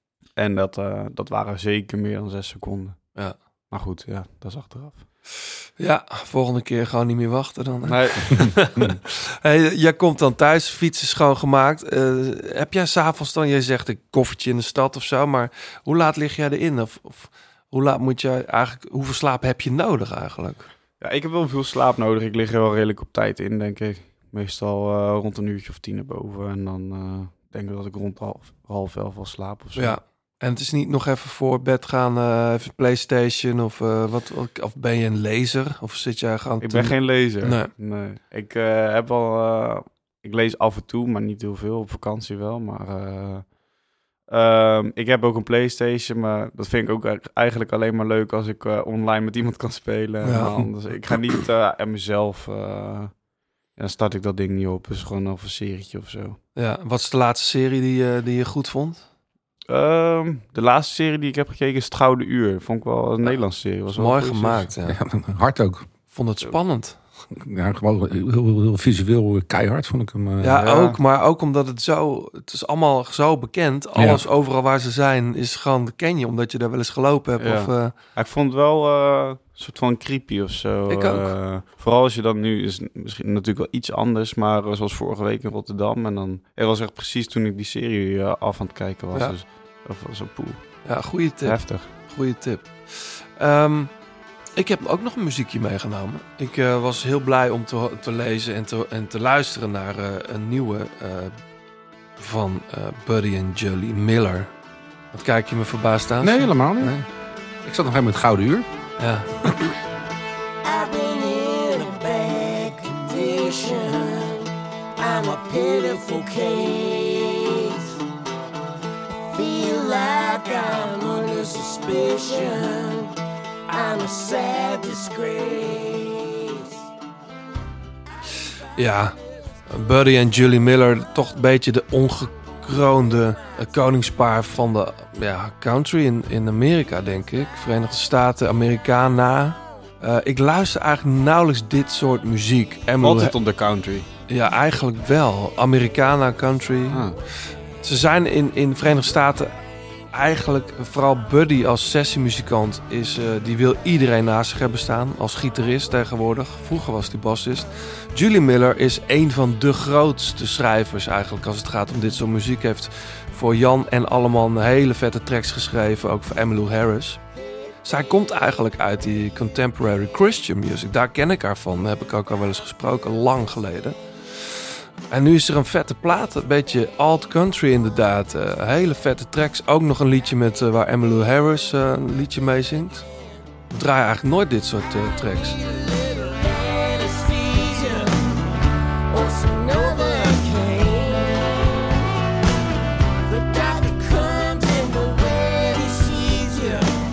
En dat, eh, dat waren zeker meer dan zes seconden. Ja. Maar goed, ja, dat is achteraf. Ja, volgende keer gewoon niet meer wachten dan. hè? Nee. hey, jij komt dan thuis, fiets is schoongemaakt. gemaakt. heb jij s'avonds dan, jij zegt een koffertje in de stad of zo, maar hoe laat lig jij erin? Of, of hoe laat moet jij eigenlijk, hoeveel slaap heb je nodig eigenlijk? Ja, ik heb wel veel slaap nodig. Ik lig er wel redelijk op tijd in, denk ik. Meestal eh, rond een uurtje of tien erboven. En dan eh, denk ik dat ik rond half, half elf wel slaap of zo. Ja. En het is niet nog even voor bed gaan, eh, even PlayStation of eh, wat, of ben je een lezer? Of zit jij gewoon. Ik te- ben geen lezer. Nee. Ik eh, heb wel... eh, ik lees af en toe, maar niet heel veel. Op vakantie wel, maar... eh, ehm, ik heb ook een Playstation, maar dat vind ik ook e- eigenlijk alleen maar leuk als ik eh, online met iemand kan spelen. Ja. Maar Anders, ik ga niet eh, aan mezelf... eh, ja, dan start ik dat ding niet op. Het is gewoon of een serietje of zo. Ja, wat is de laatste serie die, je- die je goed vond? Ehm, de laatste serie die ik heb gekeken is Het Gouden Uur. Vond ik wel een Nederlandse serie. Was wel Mooi goed, gemaakt. dus. Ja. Hard ook. Vond het spannend. Ja, gewoon heel, heel, heel visueel eh, keihard vond ik hem. eh. Ja, ook. Maar ook omdat het zo... Het is allemaal zo bekend. Alles overal waar ze zijn is gewoon... dat ken je, omdat je daar wel eens gelopen hebt. Ja. Of, eh, Ja, ik vond het wel eh, een soort van creepy of zo. Ik ook. Eh, vooral als je dan nu... is misschien natuurlijk wel iets anders, maar eh, zoals vorige week in Rotterdam. En dan... Het was echt precies toen ik die serie eh, af aan het kijken was. Ja. Dus dat was een poel. ja, goede tip. Heftig. Goede tip. Ehm, ik heb ook nog een muziekje meegenomen. Ik eh, was heel blij om te, te lezen en te, en te luisteren naar eh, een nieuwe eh, van eh, Buddy en Julie Miller. Wat kijk je me verbaasd aan? Nee, helemaal niet. Ik zat nog helemaal in het gouden uur. Ja. I've been in a bad condition. I'm a pitiful case. Feel like I'm under suspicion. I'm a sad disgrace. Ja, Buddy en Julie Miller, toch een beetje de ongekroonde eh, koningspaar van de ja, country in, in Amerika, denk ik. Verenigde Staten, Americana. Eh, ik luister eigenlijk nauwelijks dit soort muziek. Emmylou- Altijd onder country. Ja, eigenlijk wel. Americana country. Ah. Ze zijn in, in Verenigde Staten eigenlijk vooral Buddy als sessiemuzikant is, eh, die wil iedereen naast zich hebben staan als gitarist tegenwoordig. Vroeger was hij bassist. Julie Miller is een van de grootste schrijvers eigenlijk als het gaat om dit soort muziek. Heeft voor Jan en Alleman hele vette tracks geschreven, ook voor Emmylou Harris. Zij komt eigenlijk uit die contemporary Christian music. Daar ken ik haar van. Daar heb ik ook al wel eens gesproken, lang geleden. En nu is er een vette plaat, een beetje alt country inderdaad. Eh, hele vette tracks. Ook nog een liedje met, eh, waar Emmylou Harris eh, een liedje mee zingt. We draaien eigenlijk nooit dit soort eh, tracks. anesthesia or some Novocaine. The doctor comes in, but when he sees you,